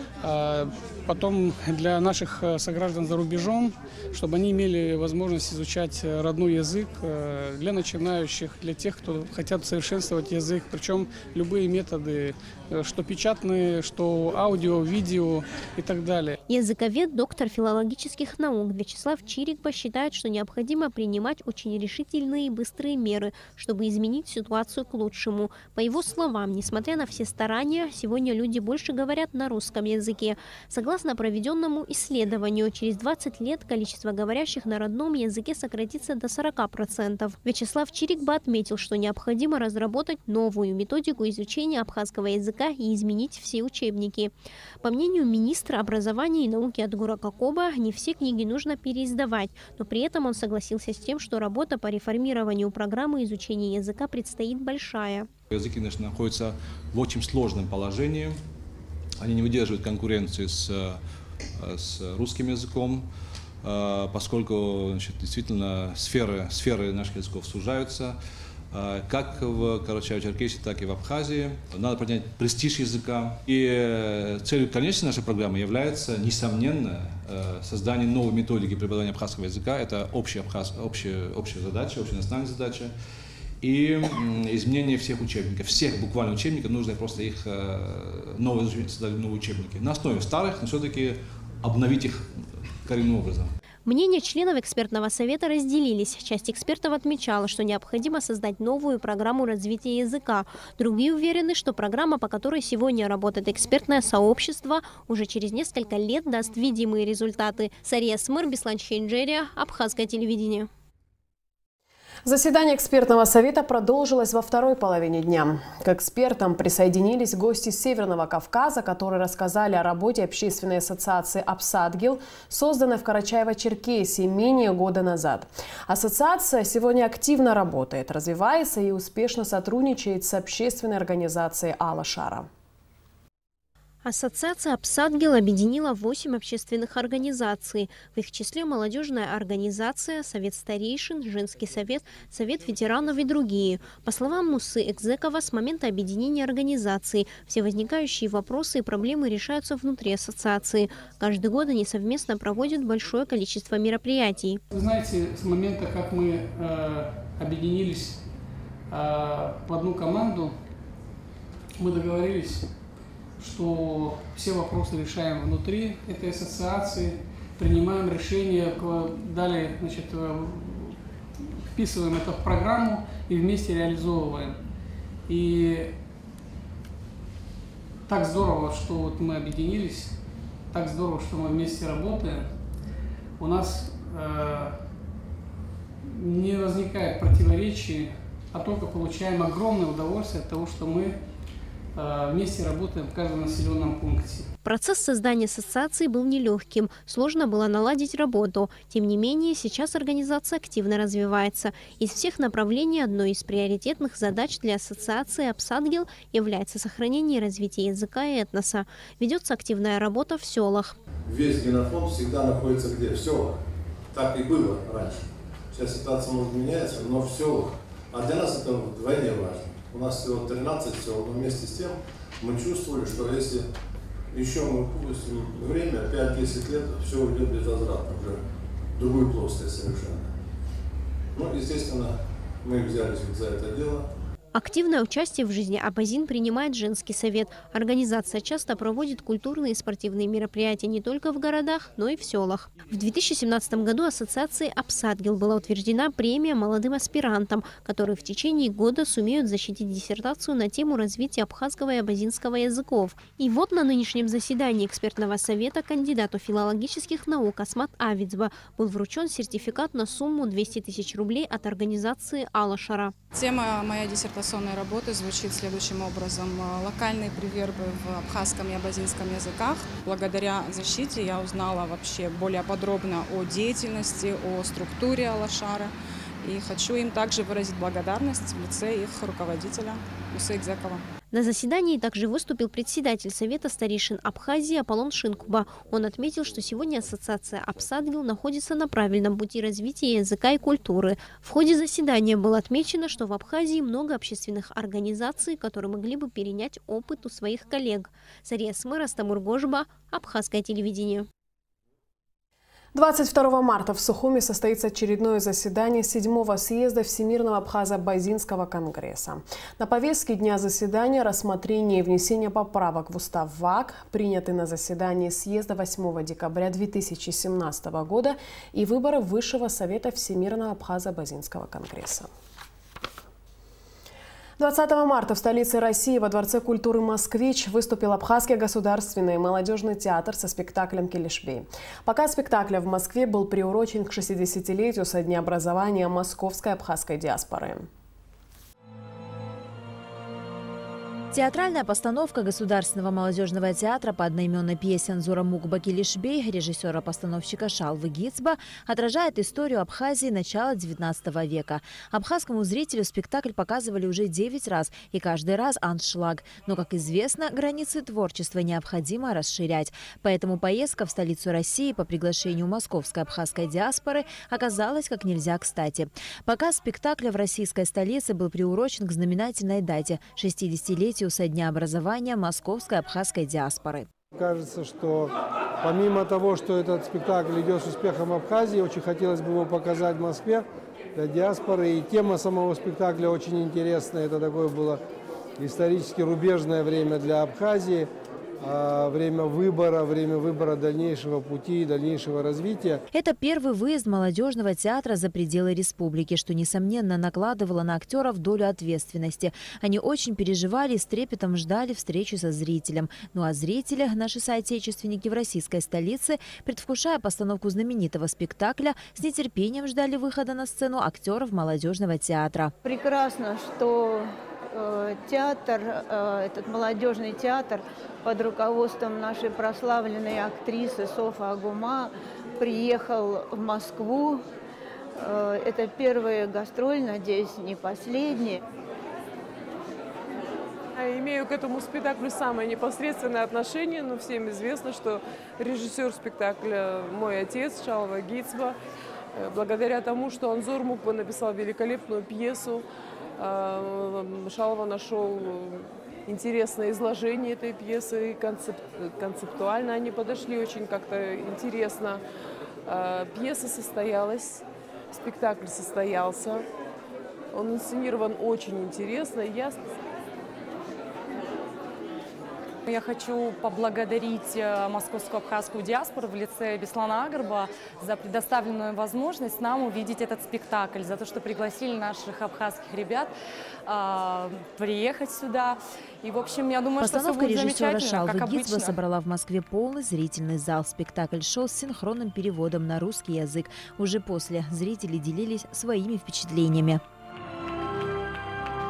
А потом для наших сограждан за рубежом, чтобы они имели возможность изучать родной язык для начинающих, для тех, кто хотят совершенствовать язык. Причем любые методы Э, что печатные, что аудио, видео и так далее. Языковед, доктор филологических наук Вячеслав Чирикба считает, что необходимо принимать очень решительные и быстрые меры, чтобы изменить ситуацию к лучшему. По его словам, несмотря на все старания, сегодня люди больше говорят на русском языке. Согласно проведенному исследованию, через 20 лет количество говорящих на родном языке сократится до 40%. Вячеслав Чирикба отметил, что необходимо разработать новую методику изучения абхазского языка и изменить все учебники. По мнению министра образования и науки Адгура Кокоба, не все книги нужно переиздавать, но при этом он согласился с тем, что работа по реформированию программы изучения языка предстоит большая. Языки конечно, находятся в очень сложном положении. Они не выдерживают конкуренции с, э, с русским языком, э, поскольку значит, действительно сферы, сферы наших языков сужаются. как в Карачаево-Черкесии, так и в Абхазии. Надо поднять престиж языка. И целью конечной нашей программы является, несомненно, создание новой методики преподавания абхазского языка. Это общая, абхаз, общая, общая задача, общая национальная задача и изменение всех учебников. Всех буквально учебников, нужно просто их новые, создать новые учебники. На основе старых, но все-таки обновить их коренным образом. Мнения членов экспертного совета разделились. Часть экспертов отмечала, что необходимо создать новую программу развития языка. Другие уверены, что программа, по которой сегодня работает экспертное сообщество, уже через несколько лет даст видимые результаты. Сария Смыр, Беслан Ченджерия, Абхазское телевидение. Заседание экспертного совета продолжилось во второй половине дня. К экспертам присоединились гости Северного Кавказа, которые рассказали о работе общественной ассоциации «Апсадгил», созданной в Карачаево-Черкесии менее года назад. Ассоциация сегодня активно работает, развивается и успешно сотрудничает с общественной организацией «Алашара». Ассоциация «Апсадгил» объединила 8 общественных организаций. В их числе молодежная организация, Совет старейшин, Женский совет, Совет ветеранов и другие. По словам Мусы Экзекова, с момента объединения организаций все возникающие вопросы и проблемы решаются внутри ассоциации. Каждый год они совместно проводят большое количество мероприятий. Вы знаете, с момента, как мы э, объединились э, в одну команду, мы договорились что все вопросы решаем внутри этой ассоциации, принимаем решения, далее значит, э, вписываем это в программу и вместе реализовываем. И так здорово, что вот мы объединились, так здорово, что мы вместе работаем. У нас э, не возникает противоречий, а только получаем огромное удовольствие от того, что мы вместе работаем в каждом населенном пункте. Процесс создания ассоциации был нелегким, сложно было наладить работу. Тем не менее, сейчас организация активно развивается. Из всех направлений одной из приоритетных задач для ассоциации «Апсадгил» является сохранение и развитие языка и этноса. Ведется активная работа в селах. Весь генофонд всегда находится где? В селах. Так и было раньше. Сейчас ситуация может меняется, но в селах. А для нас это вдвойне важно. У нас всего 13 сел, но вместе с тем мы чувствовали, что если еще мы упустим время, 5-10 лет, все уйдет безвозвратно, уже в другую плоскость совершенно. Ну, естественно, мы взялись за это дело. Активное участие в жизни Абазин принимает женский совет. Организация часто проводит культурные и спортивные мероприятия не только в городах, но и в селах. В 2017 году ассоциации «Апсадгил» была утверждена премия молодым аспирантам, которые в течение года сумеют защитить диссертацию на тему развития абхазского и абазинского языков. И вот на нынешнем заседании экспертного совета кандидату филологических наук Асмат Авицба был вручен сертификат на сумму 200 тысяч рублей от организации «Алашара». Тема моей диссертационной работы звучит следующим образом. Локальные привербы в абхазском и абазинском языках. Благодаря защите я узнала вообще более подробно о деятельности, о структуре Алашара. И хочу им также выразить благодарность в лице их руководителя Мусы. На заседании также выступил председатель Совета старейшин Абхазии Аполлон Шинкуба. Он отметил, что сегодня ассоциация Абсадгил находится на правильном пути развития языка и культуры. В ходе заседания было отмечено, что в Абхазии много общественных организаций, которые могли бы перенять опыт у своих коллег. Сария Смыра, Стамур Абхазское телевидение. 22 марта в Сухуми состоится очередное заседание седьмого съезда Всемирного Абхазо-Базинского конгресса. На повестке дня заседания рассмотрение и внесение поправок в устав ВАК, принятый на заседании съезда 8 декабря 2017 года и выборы Высшего Совета Всемирного Абхазо-Базинского конгресса. 20 марта в столице России во Дворце культуры «Москвич» выступил Абхазский государственный молодежный театр со спектаклем «Келешбей». Показ спектакля в Москве был приурочен к 60-летию со дня образования московской абхазской диаспоры. Театральная постановка Государственного молодежного театра по одноименной пьесе Анзура Мукбакилишбей режиссера-постановщика Шалвы Гицба отражает историю Абхазии начала XIX века. Абхазскому зрителю спектакль показывали уже 9 раз, и каждый раз аншлаг. Но, как известно, границы творчества необходимо расширять. Поэтому поездка в столицу России по приглашению московской абхазской диаспоры оказалась как нельзя кстати. Показ спектакля в российской столице был приурочен к знаменательной дате – 60-летию событию со дня образования московской абхазской диаспоры. Кажется, что помимо того, что этот спектакль идет с успехом в Абхазии, очень хотелось бы его показать в Москве для диаспоры. И тема самого спектакля очень интересная. Это такое было исторически рубежное время для Абхазии – время выбора, время выбора дальнейшего пути, дальнейшего развития. Это первый выезд молодежного театра за пределы республики, что, несомненно, накладывало на актеров долю ответственности. Они очень переживали и с трепетом ждали встречи со зрителем. Ну а зрители, наши соотечественники в российской столице, предвкушая постановку знаменитого спектакля, с нетерпением ждали выхода на сцену актеров молодежного театра. Прекрасно, что театр, э, этот молодежный театр под руководством нашей прославленной актрисы Софа Агума приехал в Москву. Э, это первый гастроль, надеюсь, не последний. Имею к этому спектаклю самое непосредственное отношение, но всем известно, что режиссер спектакля мой отец Шалва Гицба. Благодаря тому, что Анзор Мукба написал великолепную пьесу, Шалова нашел интересное изложение этой пьесы, концеп, концептуально они подошли очень как-то интересно. А, пьеса состоялась, спектакль состоялся, он инсценирован очень интересно. Я я хочу поблагодарить э, московскую абхазскую диаспору в лице Беслана Агарба за предоставленную возможность нам увидеть этот спектакль, за то, что пригласили наших абхазских ребят э, приехать сюда. И, в общем, я думаю, Постановка что все будет режиссера Шалвы как Гитцва собрала в Москве полный зрительный зал. Спектакль шел с синхронным переводом на русский язык. Уже после зрители делились своими впечатлениями.